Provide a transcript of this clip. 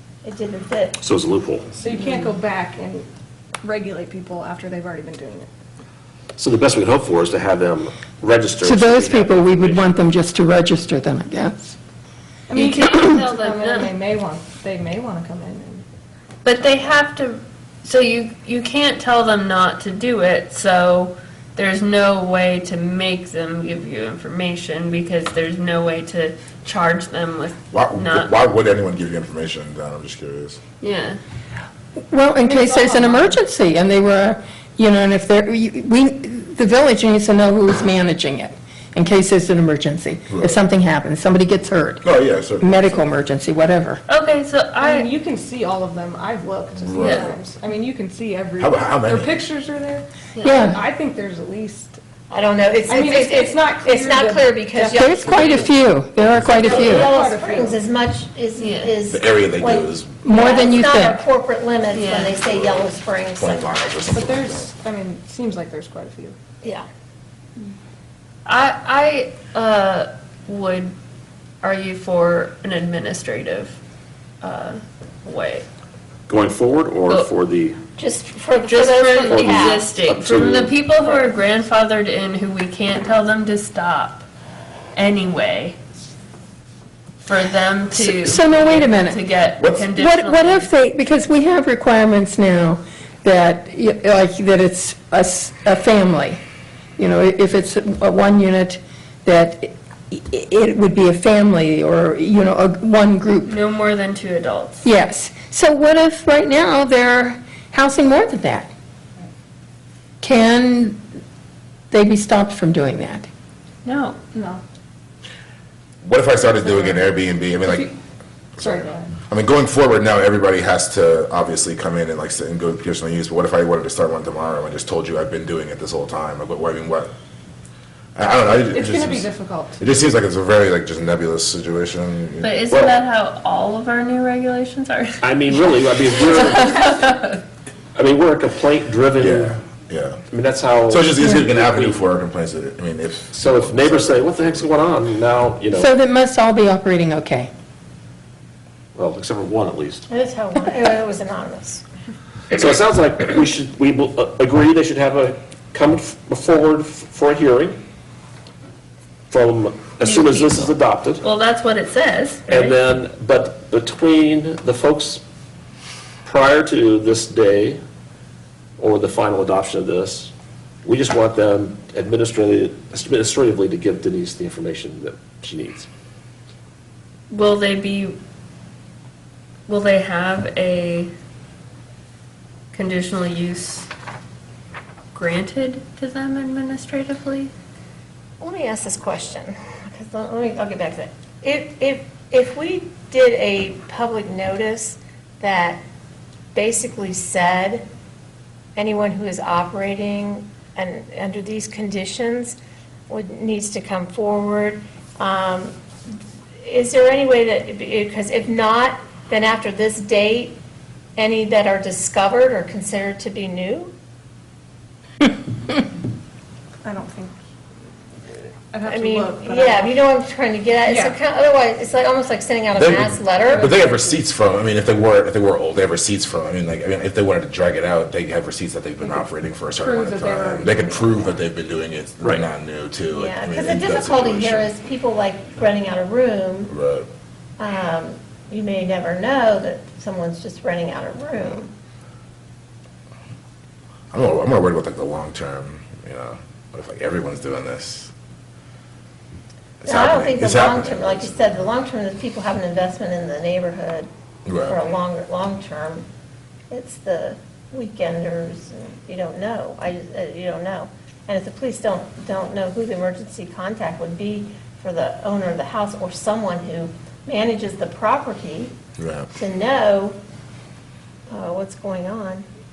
it didn't fit. So it's a loophole. So you can't go back and regulate people after they've already been doing it. So the best we can hope for is to have them register. To so those we have people, we would information. want them just to register then, I guess. I mean, you You can't can't tell tell them, them no. they may want, they may want to come in and. But they have to, so you, you can't tell them not to do it, so there's no way to make them give you information because there's no way to charge them with Why, not. why would anyone give you information, Don? I'm just curious. Yeah. Well, in case there's an emergency, and they were, you know, and if they're, you- we, the village needs to know who's managing it, in case there's an emergency. Right. If something happens, somebody gets hurt, No, yeah, certainly. medical emergency, whatever. Okay, so I mean, I, Um, you can see all of them. I've looked Right. sometimes. I mean, you can see every, How- how many? their pictures are there. Yeah. I think there's at least, I don't know, it's, I mean, it's, it's- it's not clear it's not the clear because. y'all- There's quite a few, there are quite a few, Yellow Springs is much, is, Yeah. is. The area they do when- is- More than you It's not think. our corporate limits when Yeah. they say Yellow Springs, Twenty miles or but something like there's, that. I mean, seems like there's quite a few. yeah. I, I, uh, would argue for an administrative, uh, way. Going forward or Well- for the, Just for, for Just those from from the past. existing, from the people who are grandfathered in, who we can't tell them to stop anyway, for them to. So- so now wait a minute. To get What's- conditional. What, what if they, because we have requirements now that, y- like, that it's a, s- a family. You know, if it's a one unit, that i- i- it would be a family or, you know, a, one group. No more than two adults. Yes. So what if right now they're housing more than that? Can they be stopped from doing that? No. No. What if I started doing an Airbnb? I mean, like, Sorry, go ahead. I mean, going forward now, everybody has to obviously come in and like sit and go personal use. But what if I wanted to start one tomorrow and just told you I've been doing it this whole time? Like, what, what- I mean, what? I, I don't know. It, it It's just going to be seems- difficult It to, just seems like it's a very like just nebulous situation. But isn't Well, that how all of our new regulations are? I mean, really, I mean, we're, I mean, we're a complaint-driven, Yeah, I yeah. mean, that's how. So it's just it's an avenue for our complaints. I mean, if So if neighbors say, what the heck's going on? Now, you So know, that must all be operating okay. well, except for one at least. That's how, it was anonymous. So it sounds like we should, we will, uh, agree they should have a, come f- forward f- for a hearing from, as soon as this is adopted. Well, that's what it says. And right? then, but between the folks prior to this day, or the final adoption of this, we just want them administratively, administratively to give Denise the information that she needs. Will they be, will they have a conditional use granted to them administratively? Let me ask this question, because let let me, I'll get back to that. If, if, if we did a public notice that basically said, anyone who is operating and, under these conditions would, needs to come forward, um, is there any way that, because if not, then after this date, any that are discovered are considered to be new? I don't think. I'd have I to mean, look, but I don't- yeah, you know what I'm trying to get at, it's Yeah. like, kind of- otherwise, it's like, almost like sending out a They- mass letter. But they have receipts from, I mean, if they were, if they were old, they have receipts from, I mean, like, I mean, if they wanted to drag it out, they have receipts that they've been operating for a certain Prove amount of that they were- time. They can prove that they've been doing it, they're Right. not new too. like, I Yeah, mean, because the in that difficulty here situation. is people like renting out a room, Right. um, you may never know that someone's just renting out a room. I'm more, I'm more worried about like the long term, you know, what if like everyone's doing this? It's Now, I don't happening. think the It's long happening. term, like you said, the long term is people have an investment in the neighborhood for a Right. longer, long term. It's the weekenders, and you don't know, I, just- uh, you don't know. And if the police don't, don't know who the emergency contact would be for the owner of the house or someone who manages the property Right. to know uh, what's going on.